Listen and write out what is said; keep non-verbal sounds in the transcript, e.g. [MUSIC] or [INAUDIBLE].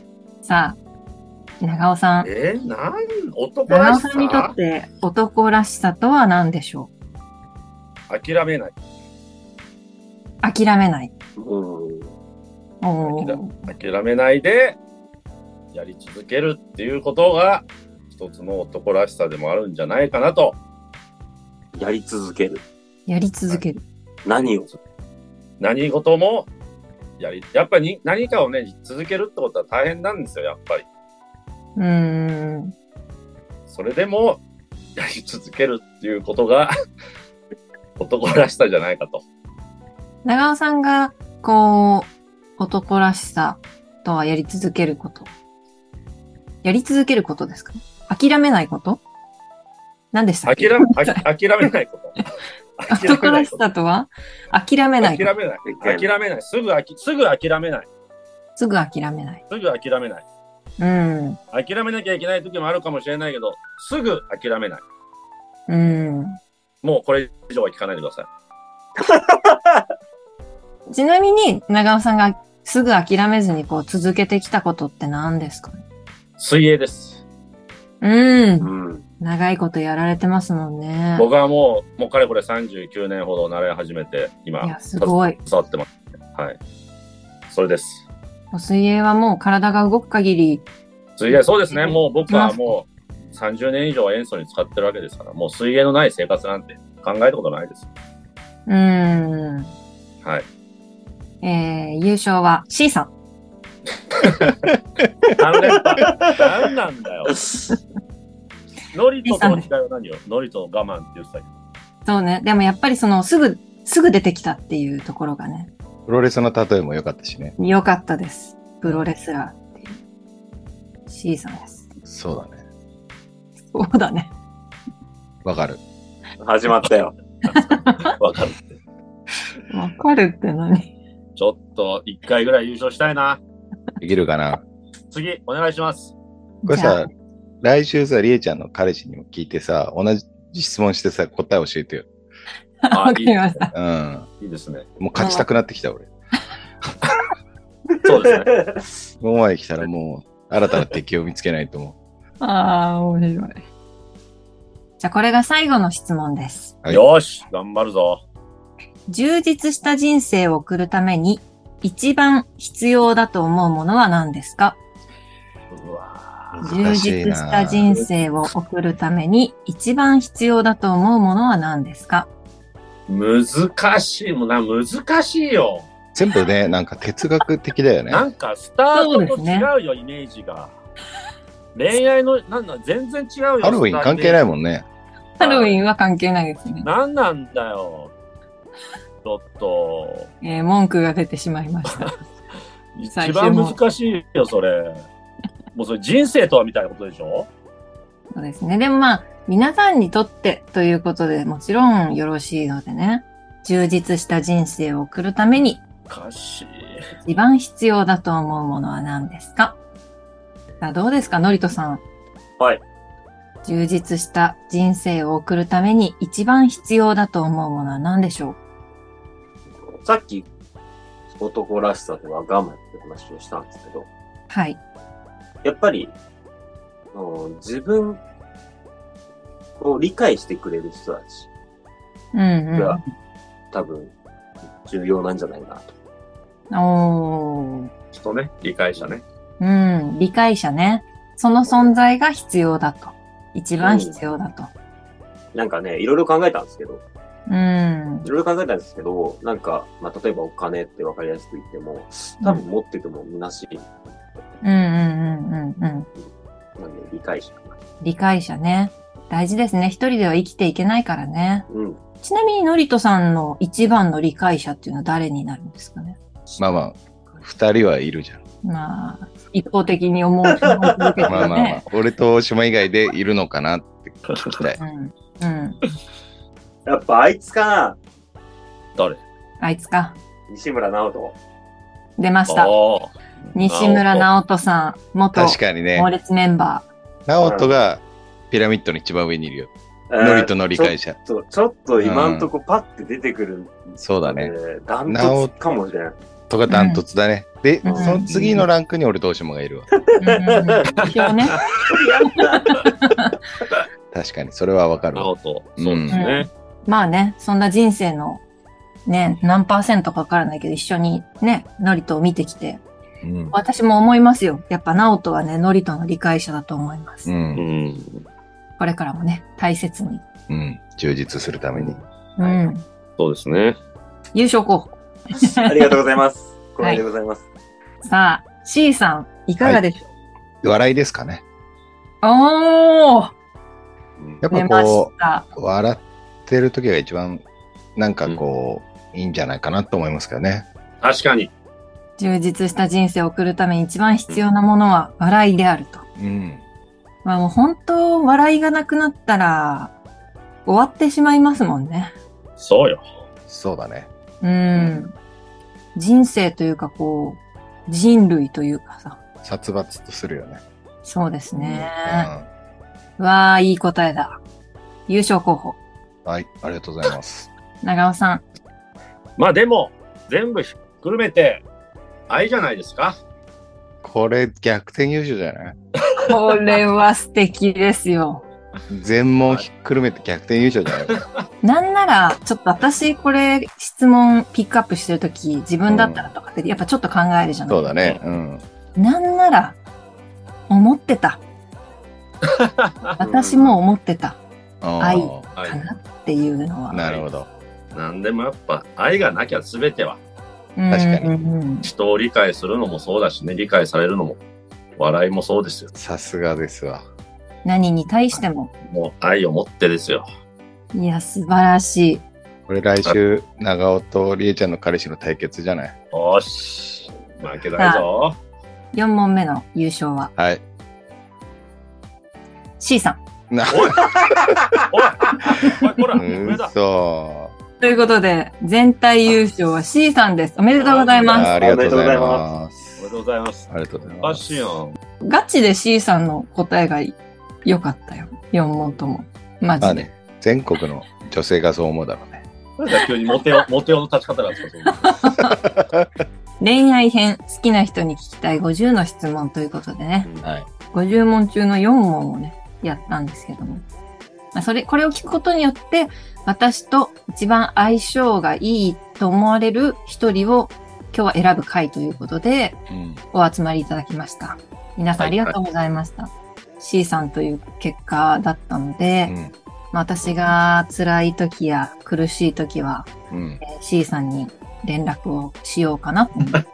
さあ、長尾さん。 [LAUGHS] えー、なん男長ら尾しさんにとさって男らしさとは何でしょう諦めない。諦めない。うん。お諦ー諦めないで、やり続けるっていうことが、一つの男らしさでもあるんじゃないかなと。やり続ける。やり続ける。何を何事も、やり、やっぱり何かをね、続けるってことは大変なんですよ、やっぱり。うーん。それでも、やり続けるっていうことが、 [LAUGHS] 男らしさじゃないかと。長尾さんが、こう、男らしさとはやり続けること。やり続けることですか諦めないこと何でしたっけ諦め、あき諦めないこと。男らしさとは諦めないこと諦めない。諦めない。すぐあき、すぐ諦めない。すぐ諦めない。すぐ諦めない。うん。諦めなきゃいけない時もあるかもしれないけど、すぐ諦めない。うん。もうこれ以上は聞かないでください。ちなみに、長尾さんがすぐ諦めずにこう続けてきたことって何ですかね水泳です。うん。うん。長いことやられてますもんね。僕はもう、もうかれこれ39年ほど習い始めて、今、いやすごい携わってます。はい。それです。水泳はもう体が動く限り、水泳、そうですね。もう僕はもう30年以上塩素に使ってるわけですから、もう水泳のない生活なんて考えたことないです。うん。はい。えー、優勝は C さん。 3連覇。何な [LAUGHS] んだよ。ノリととの違いは何よ。ノリと我慢って言ってたけど。そうね。でもやっぱりそのすぐ、すぐ出てきたっていうところがね、プロレスの例えも良かったしね。良かったです。プロレスラーっていう C さんです。そうだね。そうだね。わかる。始まったよ。わかるって。わかるって何ちょっと一回ぐらい優勝したいな。できるかな。次、お願いします。これじゃさあ、来週さ、りえちゃんの彼氏にも聞いてさ、同じ質問してさ、答え教えてよ。あわか [LAUGHS] りました。うん。いいですね。もう勝ちたくなってきた、俺。そうですね。ここまで来たらもう、新たな敵を見つけないと思ああ、面白い。じゃあこれが最後の質問です。はいよーし、頑張るぞ。充実した人生を送るために一番必要だと思うものは何ですかうわう。充難しい実なした人生を送るために一番必要だと思うものは何ですかー難しいもんな、難しいよ。全部ね、なんか哲学的だよね。なんかスタートそうとです違ねうよ、イメージが。恋愛の、なんだ、全然違うよ。。ハロウィン関係ないいもんね。 [LAUGHS] ハロウィンは関係ないですね。なんなんだよ。ちょっと、えー文句が出てしまいました。 [LAUGHS] 一最番終も難しいよ、それ。もうそれ人生とはみたいなことでしょそうですね。でもまあ、皆さんにとってということでもちろんよろしいのでね。充実した人生を送るために難しい。一番必要だと思うものは何ですかさあ、どうですか、のりとさん。はい。充実した人生を送るために一番必要だと思うものは何でしょうさっき、男らしさでは我慢って話をしたんですけど、はい。やっぱり、あの自分を理解してくれる人たちうんが、多分、重要なんじゃないかなと。うん。おー。人ね、理解者ね。うん、理解者ね。その存在が必要だと。一番必要だと。なんかね、いろいろ考えたんですけど、うんい。ろいろ考えたんですけど、なんか、まあ、例えばお金って分かりやすく言っても、多分持ってても虚しい。うんうんうんうんうん。なんで、理解者かな。理解者ね。大事ですね。一人では生きていけないからね。うん。ちなみに、のりとさんの一番の理解者っていうのは誰になるんですかね。まあまあ、二人はいるじゃん。まあ、一方的に思う人も続けてまあまあまねあ。、俺と大島以外でいるのかなって聞きたい。うん。うん。やっぱあいつかな、誰あいつか。西村直人。出ました。おー西村直人さん、元確かにね猛、烈メンバー。ナオトがピラミッドの一番上にいるよ。ノリと乗り換えちちゃう。ょっと、ちょっと今んとこパッて出てくる、そうだね。えーダントツかもしれない。とかダントツだね。で、うんその次のランクに俺どうしようもがいるわ。 [LAUGHS] 表ね。確かに、それはわかるなわ。るほど。そうですね。まあね、そんな人生の、ね、何パーセントかわからないけど、一緒にね、ノリトを見てきて、うん。私も思いますよ。やっぱ、ナオトはね、ノリトの理解者だと思います。うん。うん。これからもね、大切に。うん。充実するために。うん。そうですね。優勝候補。ありがとうございます。これでございます。さあ、C さん、いかがでしょう、笑いですかね。おーうんやっ出ぱましこた。う、笑ってる時が一番、なんかこう、いいんじゃないかなと思いますけどね。確かに。充実した人生を送るために一番必要なものは笑いであると。うん。まあもう本当、笑いがなくなったら、終わってしまいますもんね。そうよ。そうだね。うん。人生というかこう、人類というかさ。殺伐とするよね。そうですね。うわあ、いい答えだ。優勝候補、ん。はい。ありがとうございます。長尾さん。まあでも、全部ひっくるめて、愛じゃないですか。これ、逆転優勝じゃないこれは素敵ですよ。全問ひっくるめて逆転優勝じゃないなんなら、ちょっと私これ質問ピックアップしてるとき、自分だったらとかって、やっぱちょっと考えるじゃないそうだ [LAUGHS] ね。うん。なんなら、思って [LAUGHS] た。私も思ってた愛あかはい。なっていうのはあ。。なるほど。なんでもやっぱ、愛がなきゃ全ては、うん確かにうんうん人を理解するのもそうだしね、理解されるのも、笑いもそうですよ。さすがですわ。何に対しても。もう愛を持ってですよ。いや、素晴らしい。これ来週、長尾とりえちゃんの彼氏の対決じゃないよーし、負けないぞ。 4問目の優勝ははい。 C さん。な、おい、おい、こら、 [LAUGHS] う [LAUGHS] 上んだ。そということで、全体優勝は C さんです。おめでとうございあます。ありがとうございおまおすめでとうございます。ありがとうございおまかすしいやん。ガチで C さんの答えが良かったよ。4問とも。マまあジで。ね全国の女性がそう思うだろうねなんか急にモテオ、 [LAUGHS] モテオの立ち方なんですか、そんな恋愛編、好きな人に聞きたい50の質問ということでね。はい50問中の4問をね、やったんですけども。まあ、それ、これを聞くことによって、私と一番相性がいいと思われる一人を今日は選ぶ回ということで、うんお集まりいただきました。皆さんあはいりがとうございました。C さんという結果だったので、うんまあ、私が辛い時や苦しい時は、うんえー C さんに連絡をしようかなと